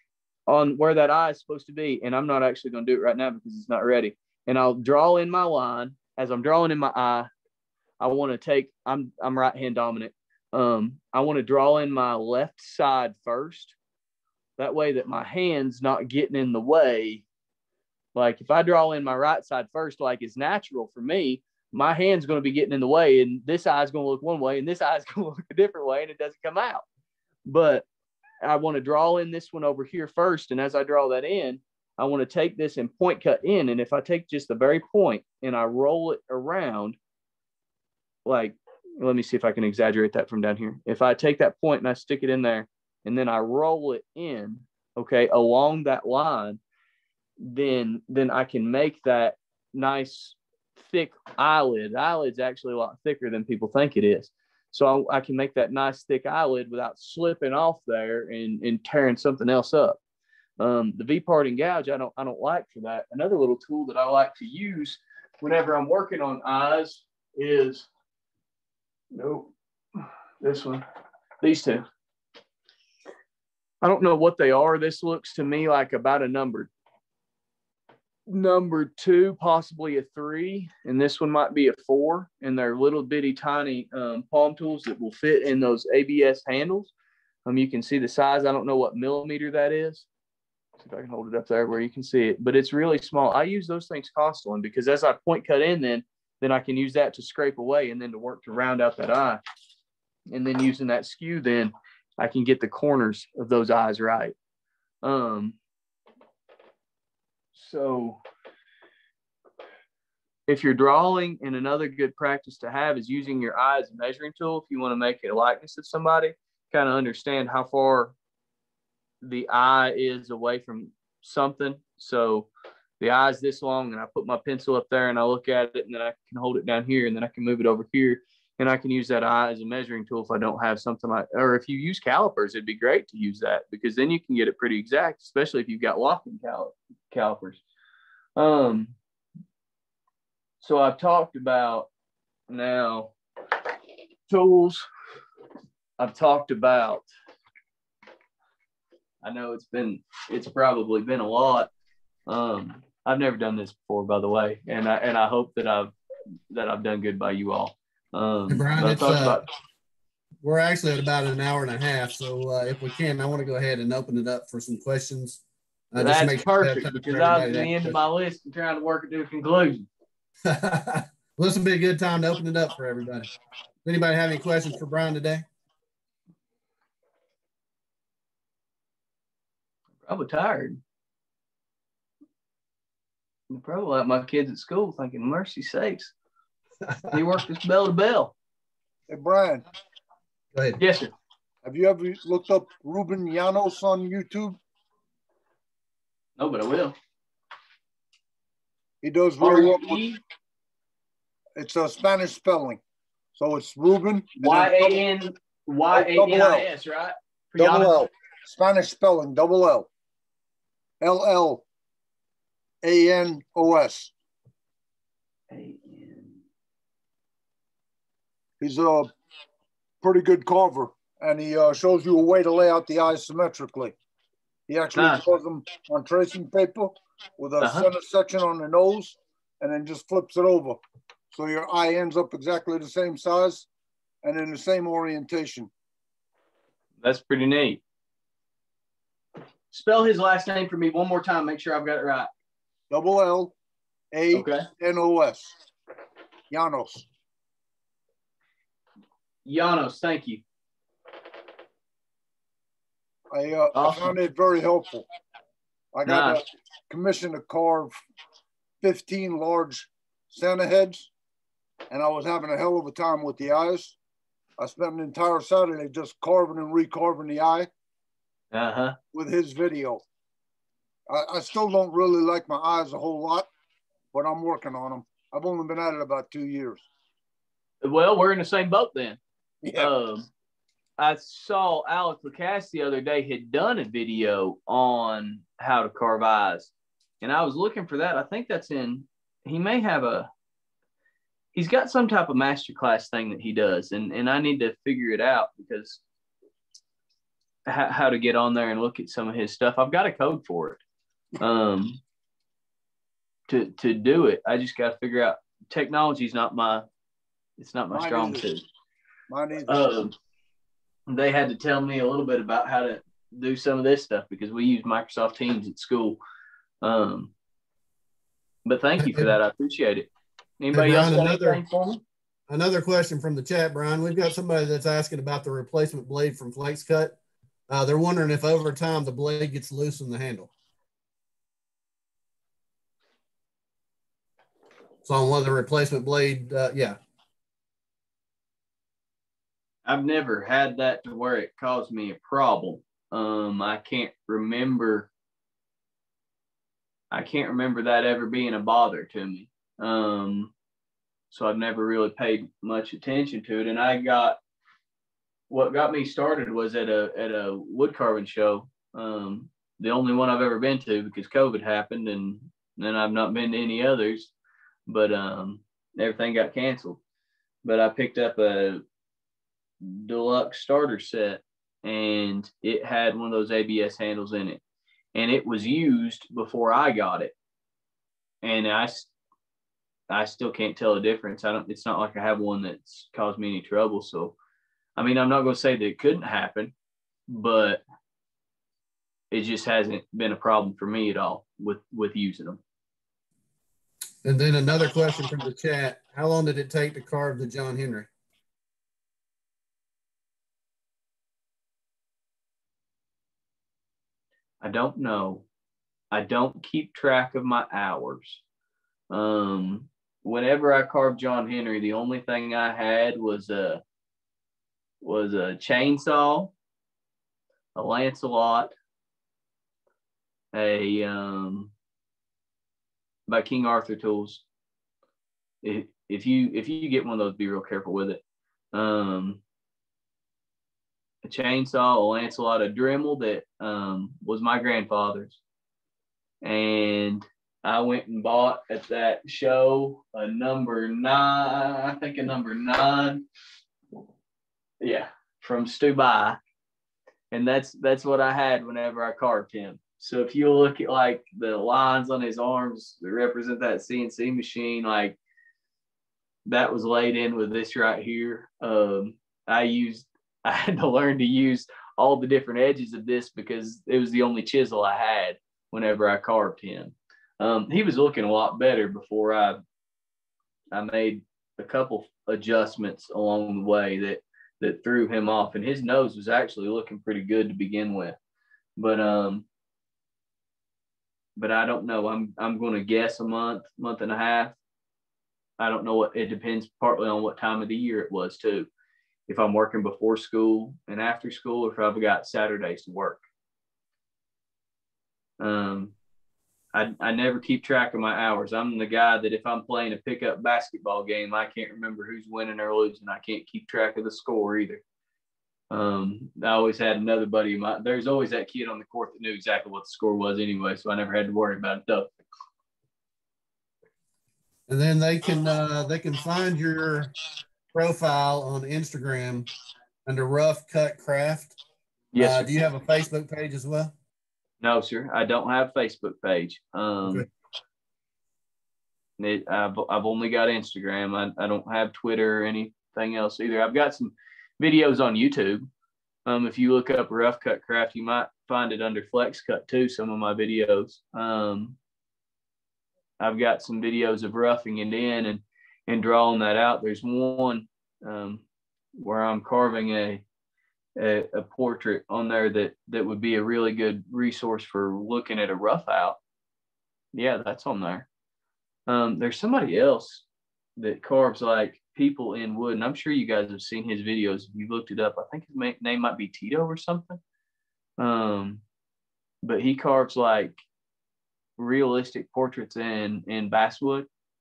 on where that eye is supposed to be. And I'm not actually going to do it right now because it's not ready. And I'll draw in my line. As I'm drawing in my eye, I want to take, I'm, I'm right hand dominant. Um, I want to draw in my left side first. That way that my hand's not getting in the way. Like if I draw in my right side first, like is natural for me, my hand's going to be getting in the way and this eye's going to look one way and this eye's going to look a different way and it doesn't come out. But I want to draw in this one over here first. And as I draw that in, I want to take this and point cut in. And if I take just the very point and I roll it around, like let me see if I can exaggerate that from down here. If I take that point and I stick it in there and then I roll it in, okay, along that line, then then I can make that nice thick eyelid. Eyelid's actually a lot thicker than people think it is. So I, I, can make that nice thick eyelid without slipping off there and, and tearing something else up. Um, the V parting gouge, I don't I don't like for that. Another little tool that I like to use whenever I'm working on eyes is Nope. This one. These two. I don't know what they are. This looks to me like about a number number two, possibly a three, and this one might be a four. And they're little bitty tiny um, palm tools that will fit in those ABS handles. Um, you can see the size. I don't know what millimeter that is. See if I can hold it up there where you can see it, but it's really small. I use those things constantly because as I point cut in, then then I can use that to scrape away and then to work to round out that eye. And then using that skew, then I can get the corners of those eyes right. Um, so if you're drawing and another good practice to have is using your eye as a measuring tool, if you want to make a likeness of somebody, kind of understand how far the eye is away from something. So the eye's this long and I put my pencil up there and I look at it and then I can hold it down here and then I can move it over here and I can use that eye as a measuring tool if I don't have something like, or if you use calipers, it'd be great to use that because then you can get it pretty exact, especially if you've got locking cal- calipers. Um, so I've talked about now tools. I've talked about, I know it's been, it's probably been a lot. Um, I've never done this before, by the way, and I and I hope that I've that I've done good by you all. Um, hey Brian, uh, about, we're actually at about an hour and a half, so uh, if we can, I want to go ahead and open it up for some questions. Uh, that's perfect sure because I was at the end of my list and trying to work it to a conclusion. well, this will be a good time to open it up for everybody. Anybody have any questions for Brian today? Probably tired. I'm probably like my kids at school thinking, mercy sakes, he worked this bell to bell. Hey, Brian. Go ahead. Yes, sir. Have you ever looked up Ruben Llanos on YouTube? No, but I will. He does very well. It's a Spanish spelling. So it's Ruben. and then Y A N Y A N I S, right? Double L. Spanish spelling, double L. L L A N O S. A-N. He's a pretty good carver, and he uh, shows you a way to lay out the eyes symmetrically. He actually draws them on tracing paper with a Uh-huh. center section on the nose, and then just flips it over. So your eye ends up exactly the same size and in the same orientation. That's pretty neat. Spell his last name for me one more time. Make sure I've got it right. Double L A. N O S. Llanos. Llanos, thank you. I, uh, Awesome. I found it very helpful. I got Nice. a commission to carve 15 large Santa heads, and I was having a hell of a time with the eyes. I spent an entire Saturday just carving and recarving the eye Uh huh. with his video. I, I still don't really like my eyes a whole lot, but I'm working on them. I've only been at it about two years. Well, we're in the same boat then. Yeah. Um, I saw Alex Lacasse the other day had done a video on how to carve eyes, and I was looking for that. I think that's in. He may have a. He's got some type of masterclass thing that he does, and and I need to figure it out because how, how to get on there and look at some of his stuff. I've got a code for it. Um. To to do it, I just got to figure out. technology is not my. It's not my Mine strong suit Mine either. um, they had to tell me a little bit about how to do some of this stuff because we use Microsoft Teams at school. Um, but thank you for that. I appreciate it. Anybody Hey, else Brian, got another- anything for me? Another question from the chat, Brian. We've got somebody that's asking about the replacement blade from Flexcut. Uh, they're wondering if over time the blade gets loose in the handle. So on one of the replacement blade, uh, yeah. I've never had that to where it caused me a problem. Um, I can't remember. I can't remember that ever being a bother to me. Um, so I've never really paid much attention to it. And I got what got me started was at a at a wood carving show. Um, the only one I've ever been to because COVID happened, and then I've not been to any others. But um, everything got canceled. But I picked up a deluxe starter set and it had one of those ABS handles in it. And it was used before I got it. And I, I still can't tell a difference. I don't it's not like I have one that's caused me any trouble. So I mean I'm not going to say that it couldn't happen but it just hasn't been a problem for me at all with with using them And then another question from the chat. How long did it take to carve the John Henry? I don't know. I don't keep track of my hours. Um, whenever I carved John Henry, the only thing I had was a was a chainsaw, a Lancelot, a um, by King Arthur tools. If, if you if you get one of those, be real careful with it. Um, a chainsaw, a Lancelot, a Dremel that um, was my grandfather's. And I went and bought at that show a number nine, I think a number nine. Yeah, from Stubai. And that's that's what I had whenever I carved him. So if you look at like the lines on his arms that represent that CNC machine, like that was laid in with this right here. Um, I used I had to learn to use all the different edges of this because it was the only chisel I had whenever I carved him. Um, he was looking a lot better before I I made a couple adjustments along the way that that threw him off, and his nose was actually looking pretty good to begin with. But um, but I don't know. I'm I'm going to guess a month, month and a half. I don't know what it depends partly on what time of the year it was too if I'm working before school and after school, or if I've got Saturdays to work. Um, I, I never keep track of my hours. I'm the guy that if I'm playing a pickup basketball game, I can't remember who's winning or losing. I can't keep track of the score either. Um, I always had another buddy of mine. There's always that kid on the court that knew exactly what the score was anyway, so I never had to worry about it though. And then they can uh, they can find your profile on Instagram under Rough Cut Craft. Yes. Uh, do you have a Facebook page as well? No, sir. I don't have Facebook page. Um, Okay. it, I've, I've only got Instagram. I, I don't have Twitter or anything else either. I've got some videos on YouTube. Um, if you look up Rough Cut Craft, you might find it under Flexcut too. Some of my videos. Um, I've got some videos of roughing it in and and drawing that out. There's one um, where I'm carving a, a a portrait on there that that would be a really good resource for looking at a rough out. Yeah, that's on there. Um, there's somebody else that carves like people in wood, and I'm sure you guys have seen his videos. If you looked it up, I think his name might be Tito or something. Um, but he carves like realistic portraits in in basswood,